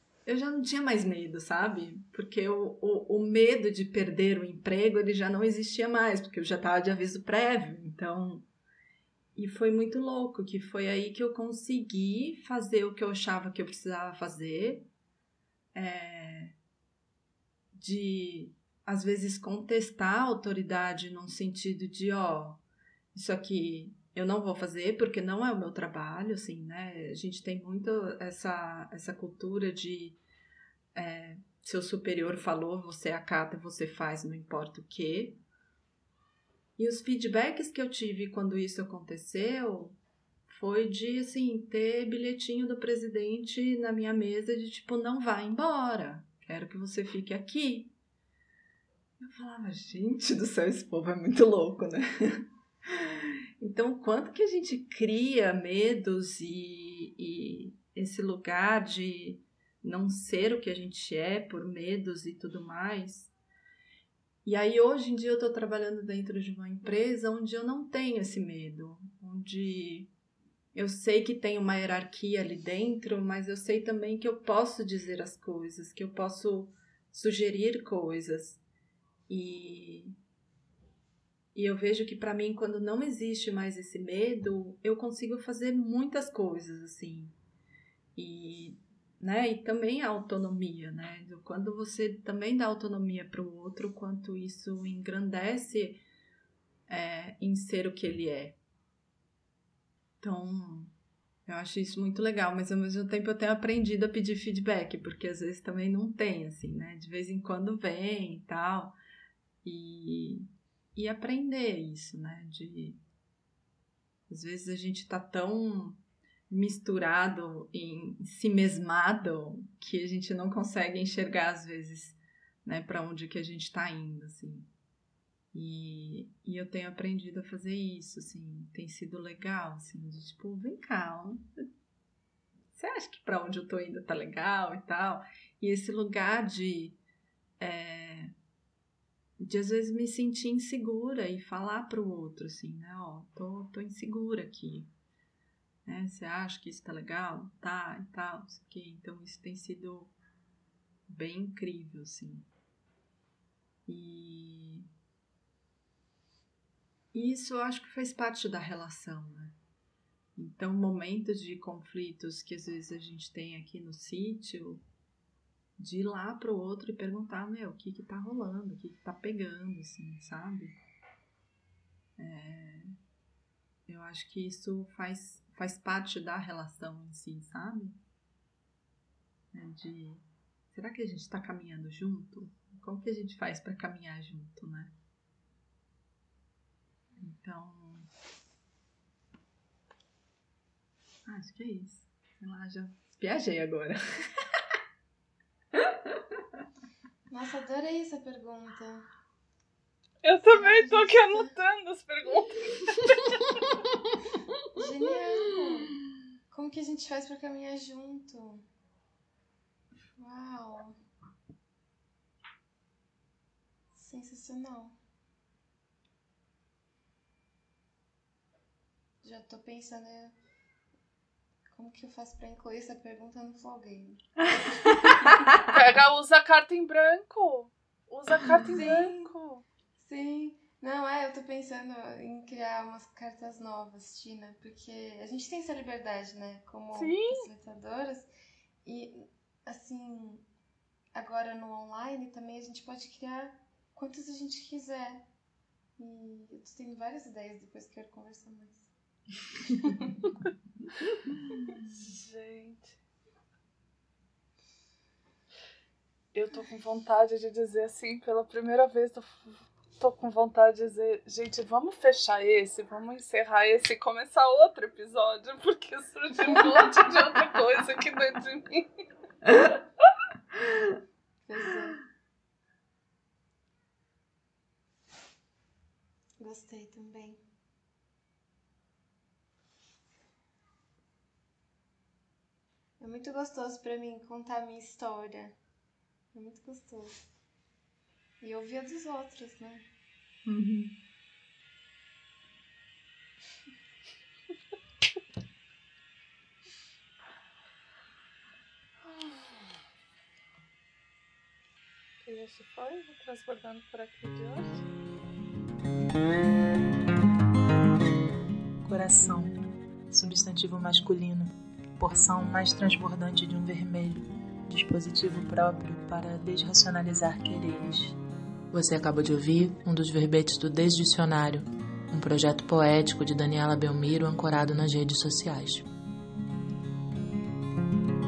eu já não tinha mais medo, sabe? Porque o, o, o medo de perder o emprego ele já não existia mais, porque eu já tava de aviso prévio. Então, e foi muito louco, que foi aí que eu consegui fazer o que eu achava que eu precisava fazer. É, de, às vezes, contestar a autoridade num sentido de, ó, isso aqui eu não vou fazer porque não é o meu trabalho, assim, né? A gente tem muito essa, essa cultura de é, seu superior falou, você acata, você faz, não importa o que. E os feedbacks que eu tive quando isso aconteceu foi de assim ter bilhetinho do presidente na minha mesa de tipo não vá embora, quero que você fique aqui. Eu falava, gente do céu, esse povo é muito louco, né? Então, quanto que a gente cria medos e, e esse lugar de não ser o que a gente é por medos e tudo mais, e aí hoje em dia eu estou trabalhando dentro de uma empresa onde eu não tenho esse medo, onde eu sei que tem uma hierarquia ali dentro, mas eu sei também que eu posso dizer as coisas, que eu posso sugerir coisas. E, e eu vejo que para mim, quando não existe mais esse medo, eu consigo fazer muitas coisas assim. E né? E também a autonomia, né? Quando você também dá autonomia para o outro, quanto isso engrandece é, em ser o que ele é. Então, eu acho isso muito legal, mas ao mesmo tempo eu tenho aprendido a pedir feedback, porque às vezes também não tem, assim, né? De vez em quando vem e tal. E, e aprender isso, né? De às vezes a gente tá tão misturado em si mesmado que a gente não consegue enxergar às vezes, né, para onde que a gente está indo, assim. E, e eu tenho aprendido a fazer isso, assim, tem sido legal, assim, de tipo, vem cá, você acha que para onde eu tô indo tá legal e tal? E esse lugar de é, de às vezes me sentir insegura e falar para o outro assim, né, ó, tô, tô insegura aqui, né? Você acha que isso tá legal? Tá, e tal, não sei o quê. Então isso tem sido bem incrível, assim. E isso eu acho que faz parte da relação, né? Então, momentos de conflitos que às vezes a gente tem aqui no sítio, de ir lá pro outro e perguntar, meu, o que que tá rolando, o que que tá pegando, assim, sabe? É, eu acho que isso faz faz parte da relação em si, sabe? É de será que a gente está caminhando junto? Como que a gente faz para caminhar junto, né? Então, acho que é isso. Sei lá, já viajei agora. Nossa, adorei essa pergunta. Eu também tô aqui anotando as perguntas. Genial! Como que a gente faz pra caminhar junto? Uau! Sensacional. Já tô pensando em como que eu faço pra incluir essa pergunta no Flow Game. Pega, usa a carta em branco. Usa a carta em Sim. branco. Sim. Não, é, eu tô pensando em criar umas cartas novas, Tina, porque a gente tem essa liberdade, né, como Sim. facilitadoras. E, assim, agora no online também a gente pode criar quantas a gente quiser. E eu tô tendo várias ideias, depois quero conversar mais. Gente. Eu tô com vontade de dizer assim, pela primeira vez, tô, tô com vontade de dizer, gente, vamos fechar esse, vamos encerrar esse e começar outro episódio, porque surgiu um monte de outra coisa aqui dentro de mim. É. Gostei também. É muito gostoso pra mim contar a minha história. É muito gostoso. E ouvir a dos outros, né? Uhum. E esse foi o transbordando por aqui de hoje. Coração, substantivo masculino, porção mais transbordante de um vermelho, dispositivo próprio para desracionalizar quereres. Você acabou de ouvir um dos verbetes do Desdicionário, um projeto poético de Daniela Belmiro ancorado nas redes sociais.